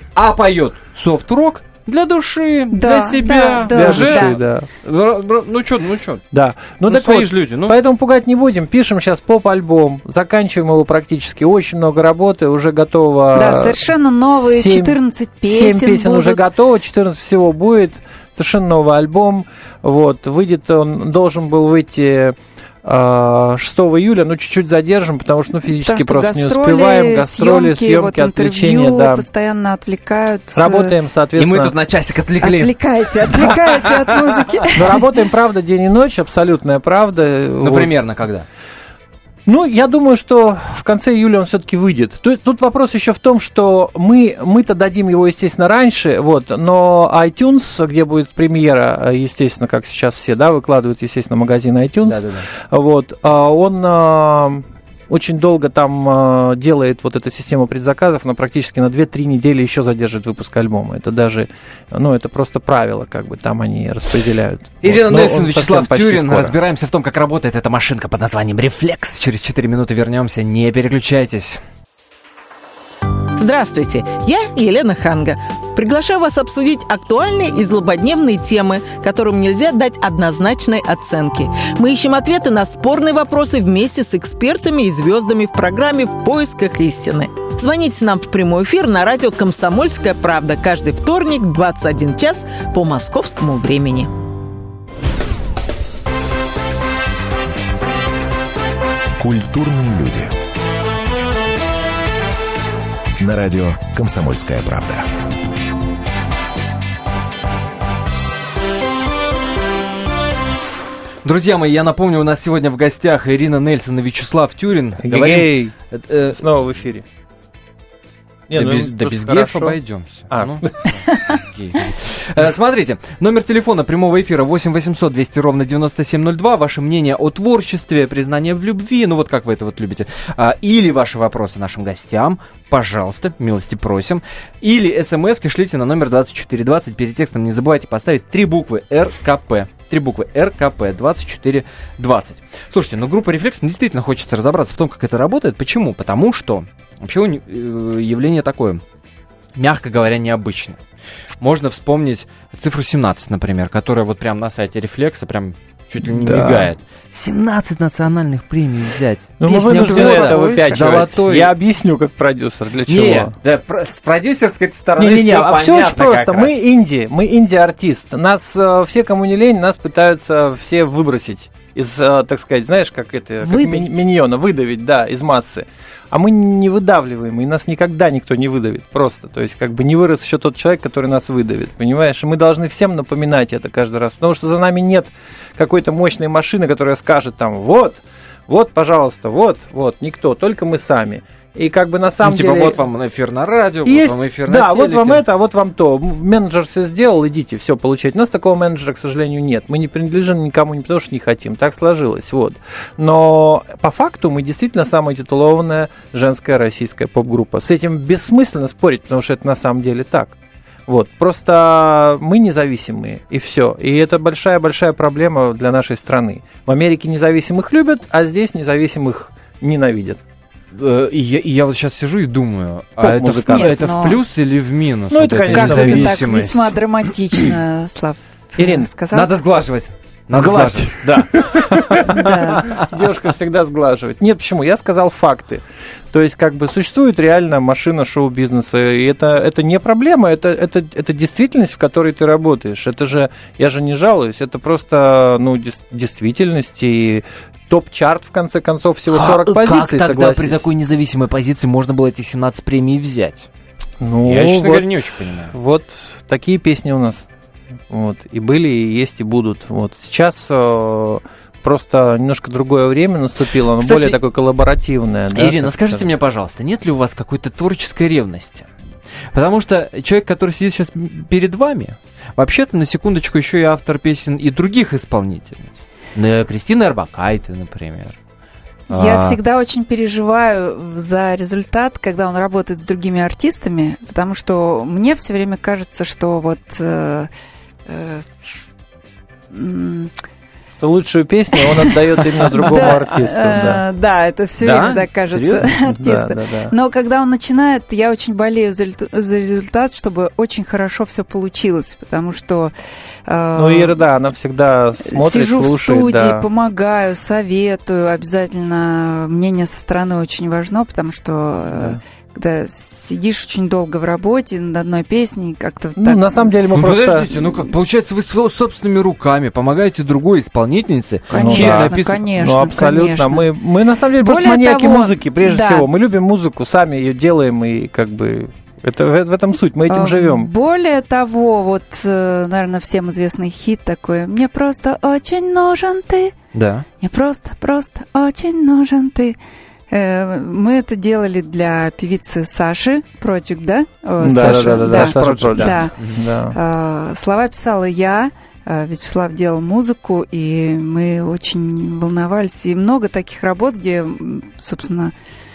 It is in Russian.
а поет софт-рок для души, Да, для себя, да, да, Для да. Бра- бра- Ну что, ну что, Да. Ну, ну, так свои вот, же люди, ну. Поэтому пугать не будем. Пишем сейчас поп-альбом. Заканчиваем его практически. Очень много работы. Уже готово. Да, совершенно новые семь- 14 7 песен. песен будут. уже готово, 14 всего будет. Совершенно новый альбом. Вот. Выйдет он, должен был выйти 6 июля, ну чуть-чуть задержим, потому что ну, физически Потому что просто не гастроли, успеваем. Гастроли, съемки, вот отвлечения, да. постоянно отвлекают. э, Работаем, И соответственно. мы тут на часик отвлекли. Отвлекаете, отвлекаете от музыки. Но работаем, правда, день и ночь, абсолютная правда. Ну, Вот. примерно когда? Ну, я думаю, что в конце июля он все-таки выйдет. То есть тут вопрос еще в том, что мы, мы-то дадим его, естественно, раньше, вот, но iTunes, где будет премьера, естественно, как сейчас все, да, выкладывают, естественно, магазин iTunes, Да-да-да. вот, а он а, очень долго там а, делает вот эту систему предзаказов, но практически на 2-3 недели еще задержит выпуск альбома. Это даже, ну, это просто правило, как бы там они распределяют. Ирина Вот, Нельсон, Вячеслав Тюрин. скоро. Разбираемся в том, как работает эта машинка под названием «Рефлекс». Через 4 минуты вернемся. Не переключайтесь. Здравствуйте, я Елена Ханга. Приглашаю вас обсудить актуальные и злободневные темы, которым нельзя дать однозначной оценки. Мы ищем ответы на спорные вопросы вместе с экспертами и звездами в программе «В поисках истины». Звоните нам в прямой эфир на радио «Комсомольская правда» каждый вторник в 21 час по московскому времени. Культурные люди. На радио «Комсомольская правда». Друзья мои, я напомню, у нас сегодня в гостях Ирина Нельсон и Вячеслав Тюрин. Говорим- э, э, снова в эфире. Не, да ну, без, да просто без геев обойдемся. А. Ну. Э, Смотрите, номер телефона прямого эфира 8 800 200 ровно 9702. Ваше мнение о творчестве, признание в любви, ну вот как вы это вот любите. А, Или ваши вопросы нашим гостям, пожалуйста, милости просим. Или смс шлите на номер 2420. Перед текстом не забывайте поставить три буквы РКП. Три буквы РКП 2420. Слушайте, ну группа Рефлекс, ну, действительно хочется разобраться в том, как это работает. Почему? Потому что вообще э, явление такое, мягко говоря, необычное. Можно вспомнить цифру 17, например, которая вот прям на сайте Рефлекса прям чуть ли не Да. мигает. 17 национальных премий взять. Ну, мы Песня вынуждены года, это выпячивать. Золотой. Я объясню, как продюсер, для чего. Не, да, с продюсерской стороны Не-не-не, всё а все очень просто. Мы инди, мы инди-артист. Нас э, все, кому не лень, нас пытаются все выбросить. Из, э, так сказать, знаешь, как это, как Выдавить. ми- миньона, выдавить, да, из массы. А мы не выдавливаем, и нас никогда никто не выдавит, просто. То есть, как бы не вырос еще тот человек, который нас выдавит, понимаешь? И мы должны всем напоминать это каждый раз, потому что за нами нет какой-то мощной машины, которая скажет там, вот, вот, пожалуйста, вот, вот, никто, только мы сами. И как бы на самом ну, типа, деле... вот вам эфир на радио, Есть, вот вам эфир на да, вот телеке. вам это, а вот вам то. Менеджер все сделал, идите, все получать. У нас такого менеджера, к сожалению, нет. Мы не принадлежим никому, не потому что не хотим. Так сложилось, вот. Но по факту мы действительно самая титулованная женская российская поп-группа. С этим бессмысленно спорить, потому что это на самом деле так. Вот, просто мы независимые, и все. И это большая-большая проблема для нашей страны. В Америке независимых любят, а здесь независимых ненавидят. Э, И я, и я вот сейчас сижу и думаю, а это, в. Нет, это в но- плюс или в минус? Ну, вот это, конечно, это весьма драматично, Слав Ирина, сказал? Надо сглаживать. Надо сглаживать. Да. Девушка всегда сглаживает. Нет, почему? Я сказал факты. То есть, как бы существует реально машина шоу-бизнеса, и это, это не проблема, это, это, это действительность, в которой ты работаешь. Это же, я же не жалуюсь, это просто, ну, действительность и топ-чарт, в конце концов, всего 40 А позиций, Как тогда при такой независимой позиции можно было эти 17 премий взять? Ну, Я, честно вот, говоря, не очень понимаю. Вот такие песни у нас. Вот. И были, и есть, и будут. Вот. Сейчас э, просто немножко другое время наступило, оно Кстати, более такое коллаборативное. да, Ирина, так скажите скажем. мне, пожалуйста, нет ли у вас какой-то творческой ревности? Потому что человек, который сидит сейчас перед вами, вообще-то, на секундочку, еще и автор песен и других исполнительниц. Ну, Кристина Арбакайте, например. Я А, всегда очень переживаю за результат, когда он работает с другими артистами, потому что мне все время кажется, что вот э, Что лучшую песню он отдает именно другому артисту. Да. э, Да, это все Да? время так кажется артисту. Да. Но когда он начинает, я очень болею за, результ- за результат, чтобы очень хорошо все получилось, потому что э, Ну, Ира, да, она всегда смотрит, сижу в студии, помогаю, советую, обязательно мнение со стороны очень важно, потому что э. Когда сидишь очень долго в работе над одной песней, как-то Ну, так на самом деле мы Ну, просто... подождите, ну как, получается, вы со- собственными руками помогаете другой исполнительнице. Конечно, чьи да. написан- конечно, ну, абсолютно. конечно. Мы, мы на самом деле просто Более маньяки того, музыки, прежде да. всего. Мы любим музыку, сами ее делаем, и как бы это в, в этом суть. Мы этим А, живем. Более того, вот, э, наверное, всем известный хит такой «Мне просто очень нужен ты». Да. Мне просто, просто очень нужен ты. Э, Мы это делали для певицы Саши Project, да? О, Да, да, Саши, да, да, да, Саша Project, да. Да. Э, Слова писала я, э, Вячеслав делал музыку, и мы очень волновались. И много таких работ, где, собственно,